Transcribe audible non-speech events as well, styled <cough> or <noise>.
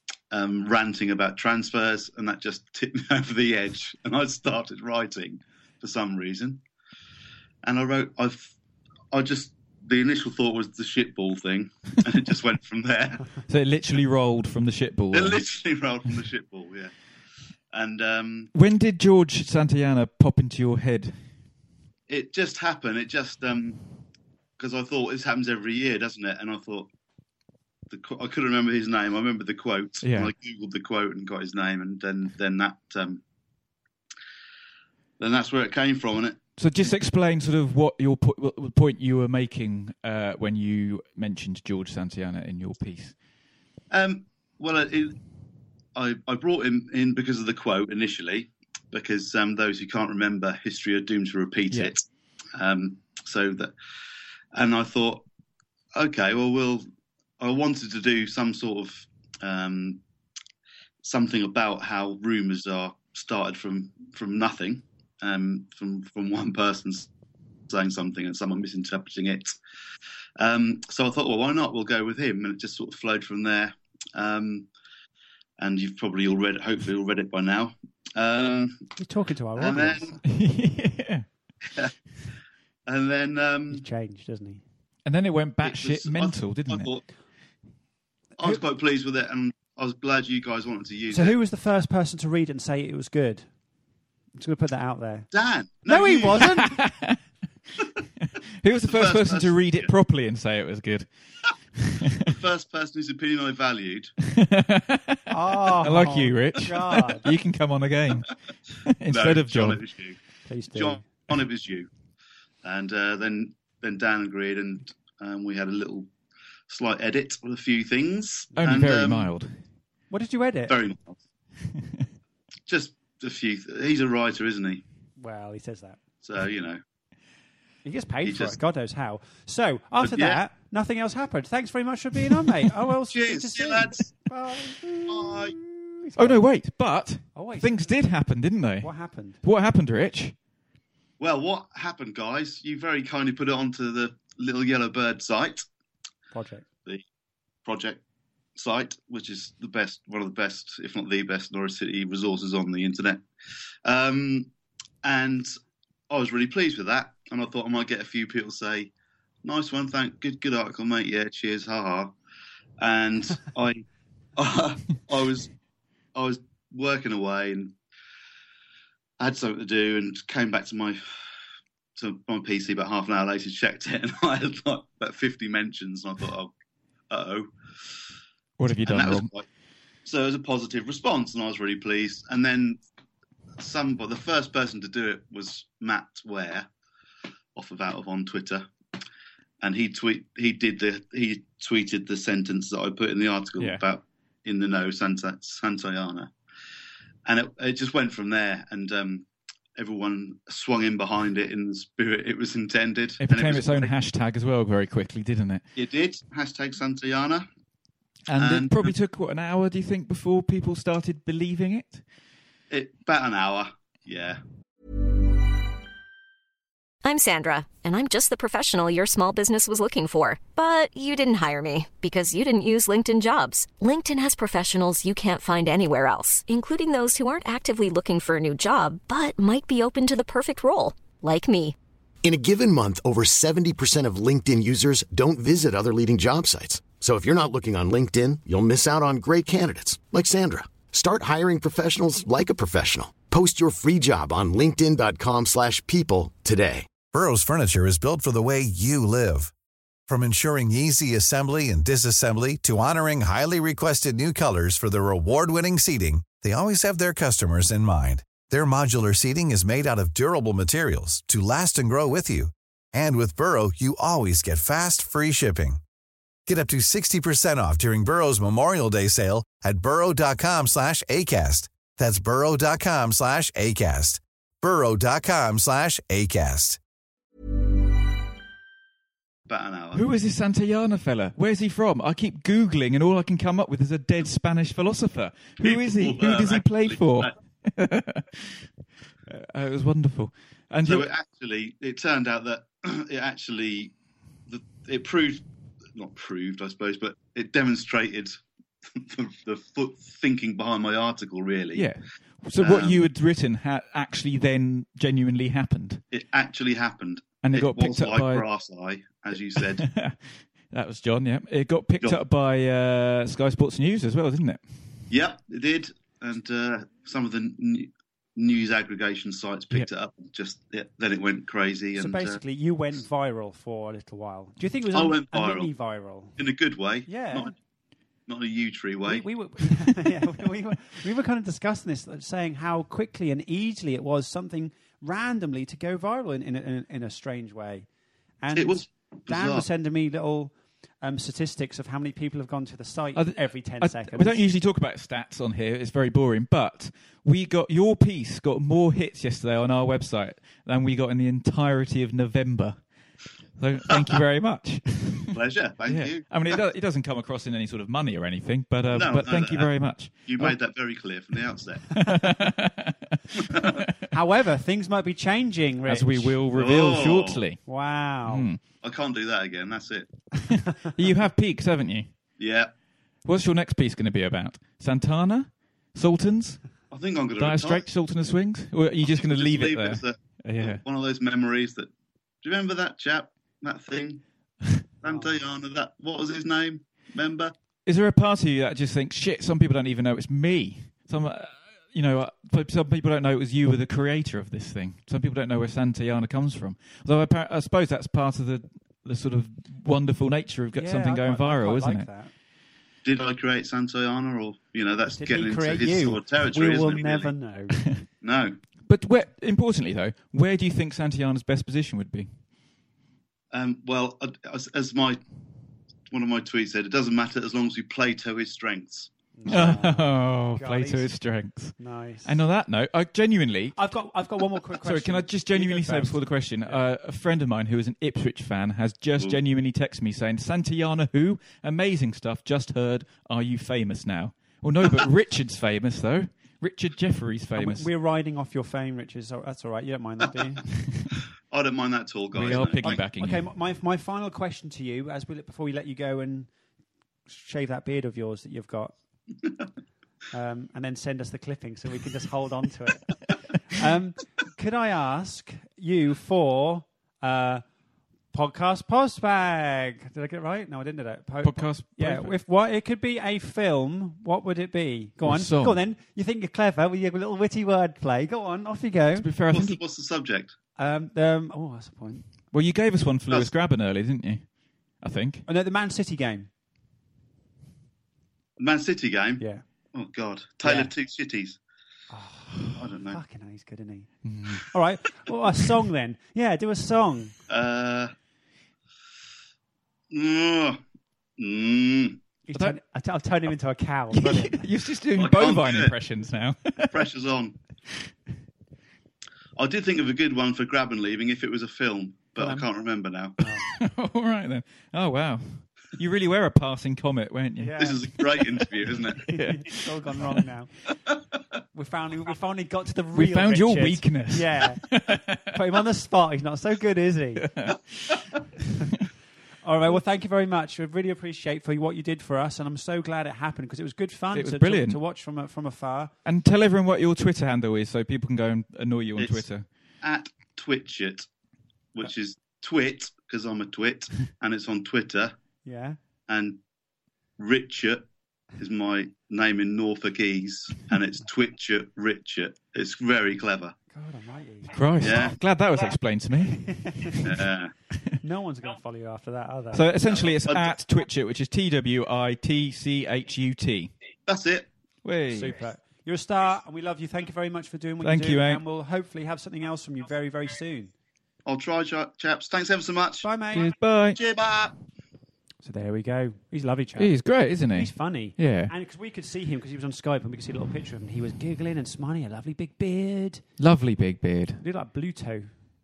um, ranting about transfers, and that just <laughs> tipped me over the edge. And I started writing for some reason, and I wrote I've I just the initial thought was the shitball thing, <laughs> and it just went from there. So it literally rolled from the <laughs> shitball. It literally rolled from the shit ball, yeah. And um, When did George Santayana pop into your head? it just happened. It just because I thought this happens every year, doesn't it? And I thought the qu- I couldn't remember his name. I remember the quote. Yeah. And I googled the quote and got his name, and then then that um, then that's where it came from. And it So just explain sort of what your po- what the point you were making uh, when you mentioned George Santayana in your <laughs> piece. Um, well, it, I, I brought him in because of the quote initially, because um, those who can't remember history are doomed to repeat Yeah. it. Um, so that, and I thought, okay, well, we'll. I wanted to do some sort of um, something about how rumours are started from from nothing, um, from from one person saying something and someone misinterpreting it. Um, so I thought, well, why not? We'll go with him, and it just sort of flowed from there. Um, and you've probably all read, hopefully, all read it by now. Um, You're talking to our and then, audience. yeah. and then, um, He's changed, doesn't he? And then it went it batshit was- I- mental, didn't I, it? thought- I was quite pleased with it, and I was glad you guys wanted to use So it. who was the first person to read and say it was good? I'm just going to put that out there. Dan? No, he you. <laughs> wasn't. Who was the first first person to person- read it properly and say it was good? The first person whose opinion I valued. oh, I like you, Rich. God. <laughs> You can come on again <laughs> instead <laughs> No, of John. John, it was you. Please do. John, it was you. And uh, then then Dan agreed, and um, we had a little slight edit on a few things. Only and, very um, mild. What did you edit? <laughs> Very mild. Just a few. Th- he's a writer, isn't he? Well, he says that. So you know. He gets paid He for it. just- God knows how. So after yeah. that, nothing else happened. Thanks very much for being on, mate. Oh <laughs> well, Cheers. good to See you, you. lads. Bye. Bye. Oh no, wait! But Oh, wait. things did happen, didn't they? What happened? What happened, Rich? Well, what happened, guys? You very kindly put it onto the Little Yellow Bird site. Project. project site, which is the best, one of the best, if not the best, Norwich City resources on the internet. Um, and I was really pleased with that, and I thought I might get a few people say, "Nice one, thank, good, good article, mate. Yeah, cheers, haha." And I, <laughs> I, was, I was working away and had something to do, and came back to my. To my PC about half an hour later, <laughs> checked it, and I had like about 50 mentions. And I thought, oh, uh oh. What have you done And that was wrong? quite, so it was a positive response, and I was really pleased. And then some, well, the first person to do it was Matt Ware, off of out of on Twitter, and he tweet he did the he tweeted the sentence that I put in the article Yeah. about in the know Santa Santayana, and it, it just went from there, and um, everyone swung in behind it in the spirit it was intended. It and became was its own great. hashtag as well very quickly, didn't it? It did hashtag Santayana. And, it And- probably took what an hour, do you think, before people started believing it? It about an hour, yeah. I'm Sandra, and I'm just the professional your small business was looking for. But you didn't hire me because you didn't use LinkedIn jobs. LinkedIn has professionals you can't find anywhere else, including those who aren't actively looking for a new job but might be open to the perfect role, like me. In a given month, over 70% of LinkedIn users don't visit other leading job sites. So if you're not looking on LinkedIn, you'll miss out on great candidates like Sandra. Start hiring professionals like a professional. Post your free job on linkedin.com/people slash people today. Burrow's furniture is built for the way you live. From ensuring easy assembly and disassembly to honoring highly requested new colors for their award-winning seating, they always have their customers in mind. Their modular seating is made out of durable materials to last and grow with you. And with Burrow, you always get fast, free shipping. Get up to 60% off during Burrow's Memorial Day sale at burrow.com slash ACAST. That's burrow.com slash ACAST. burrow.com slash ACAST. About an hour. Who is this Santayana fella? Where's he from? I keep Googling and all I can come up with is a dead Spanish philosopher. Who is he? People Who does he were play actually- for? <laughs> Uh, it was wonderful. And uh, So you- it actually, it turned out that <clears throat> it actually, the, it proved, not proved, I suppose, but it demonstrated <laughs> the, the foot thinking behind my article. Really, yeah. So what Um, you had written had actually then genuinely happened. <laughs> it actually happened, And it it got was picked up like by- brass eye, as you said. <laughs> that was John, yeah. It got picked John. up by uh, Sky Sports News as well, didn't it? yep, it did, and uh, some of the n- news aggregation sites picked it up. And just yeah, then it went crazy, So and basically, you went viral for a little while. Do you think it was uh, I a- went a viral. mini viral? uh, in a good way. Yeah. not, not in a U tree way. We, we were, <laughs> yeah, we, we were, we were kind of discussing this, like, saying how quickly and easily it was something randomly to go viral in, in, a, in a- in a strange way. And It was Dan bizarre. was sending me little um, statistics of how many people have gone to the site I th- every 10 I- seconds. We don't usually talk about stats on here; it's very boring. But we got your piece got more hits yesterday on our website than we got in the entirety of November. So thank you very much. Pleasure. <laughs> Thank Yeah. you. I mean, it, do, it doesn't come across in any sort of money or anything, but uh, No, but no, thank no, you no. very much. You made that very clear from the outset. <laughs> However, things might be changing, Rich. As we will Hmm. reveal Oh. <laughs> shortly. Wow. I can't do that again. That's it. You have peaks, haven't you? Yeah. What's your next piece going to be about? Santana, Sultans, I think I'm going to Dire retire. Straits, Sultan of Swings? Or are you just going to Just leave it there? as a- Yeah. One of those memories that. Do you remember that chap? <laughs> That thing? Sam Tejana, that. What was his name? Remember? Is there a part of you that just thinks, shit, some people don't even know it's me? Some, uh, you know, uh, but some people don't know it was you were the creator of this thing. Some people don't know where Santayana comes from. Although I, par- I suppose that's part of the, the sort of wonderful nature of get Yeah, something I going quite- I viral, quite isn't like it? that. Did I create Santayana? Or, you know, that's Did getting he into create his you? sort of territory, we isn't will it? really? never <laughs> know. No. But where, importantly, though, where do you think Santayana's best position would be? Um, well, as, as my one of my tweets said, it doesn't matter as long as we play to his strengths. <laughs> Oh, play to he's- his strengths. nice. And on that note, I genuinely I've got, I've got one more quick question. Sorry, can I just You go genuinely say first. before the question? Uh, a friend of mine who is an Ipswich fan has just Mm. genuinely texted me saying, Santayana, who? Amazing stuff. Just heard. Are you famous now? Well, no, <laughs> but Richard's famous, though. Richard Jefferies And we- famous. We're riding off your fame, Richard. So that's all right. You don't mind that, do <laughs> you? I don't mind that tall guy. we are isn't it? Like, piggybacking. Okay, here. my, my my final question to you, as we, before we let you go and shave that beard of yours that you've <laughs> got, um, and then send us the clipping so we can just hold on to it. Um, could I ask you for uh, podcast postbag? Did I get it right? No, I didn't. Did I? Po- Podcast Yeah. postbag. If what it could be a film, what would it be? Go Or a on. song. Go on then. You think you're clever with your little witty wordplay. Go on. Off you go. To be fair, I What's think the, he- what's the subject? Um, um, oh, that's a point. well, you gave us one for Lewis Graben earlier, didn't you? I think. Oh no, the Man City game. Man City game. Yeah. Oh God, Tale Yeah. of Two Cities. I don't know. Fucking hell, he's good, isn't he? Mm. All right. Well, a song then. Yeah, do a song. Uh, mm, mm, You don't- turn, I t- I'll turn him into a cow. <laughs> Brilliant. You're just doing I can't bovine do it. impressions now. <laughs> pressure's on. I did think of a good one for Grab and Leaving if it was a film, but I can't remember now. All right, then. Oh, wow. You really were a passing comet, weren't you? Yeah. <laughs> This is a great interview, isn't it? it's all gone wrong <laughs> now. We finally, we finally got to the real. found your Richard. <laughs> weakness. Yeah. Put him on the spot. He's not so good, is he? <laughs> All right. Well, thank you very much. We really appreciate for what you did for us, and I'm so glad it happened because it was good fun. It was to, to- brilliant. to, watch from a- from afar. And tell everyone what your Twitter handle is so people can go and annoy you on It's- Twitter. at Twitchit, which is twit because I'm a twit, and it's on Twitter. Yeah. And Richard is my name in Norfolkese, and it's Twitchit Richard. It's very clever. God Almighty. Christ. Yeah. Glad that was explained <laughs> to me. Yeah. No one's going to follow you after that, are they? So essentially, it's But- at Twitchit, which is T W I T C H U T. that's it. Super. You're a star, and we love you. Thank you very much for doing what Thank you do. you, mate. and we'll hopefully have something else from you very, very soon. I'll try, cha- chaps. Thanks ever so much. Bye, mate. Bye. Cheer, bye. So there we go. He's a lovely chap. He's great, isn't he? He's funny. Yeah. And because we could see him because he was on Skype and we could see a little picture of him. He was giggling and smiling, a lovely big beard. Lovely big beard. He looked like Bluto.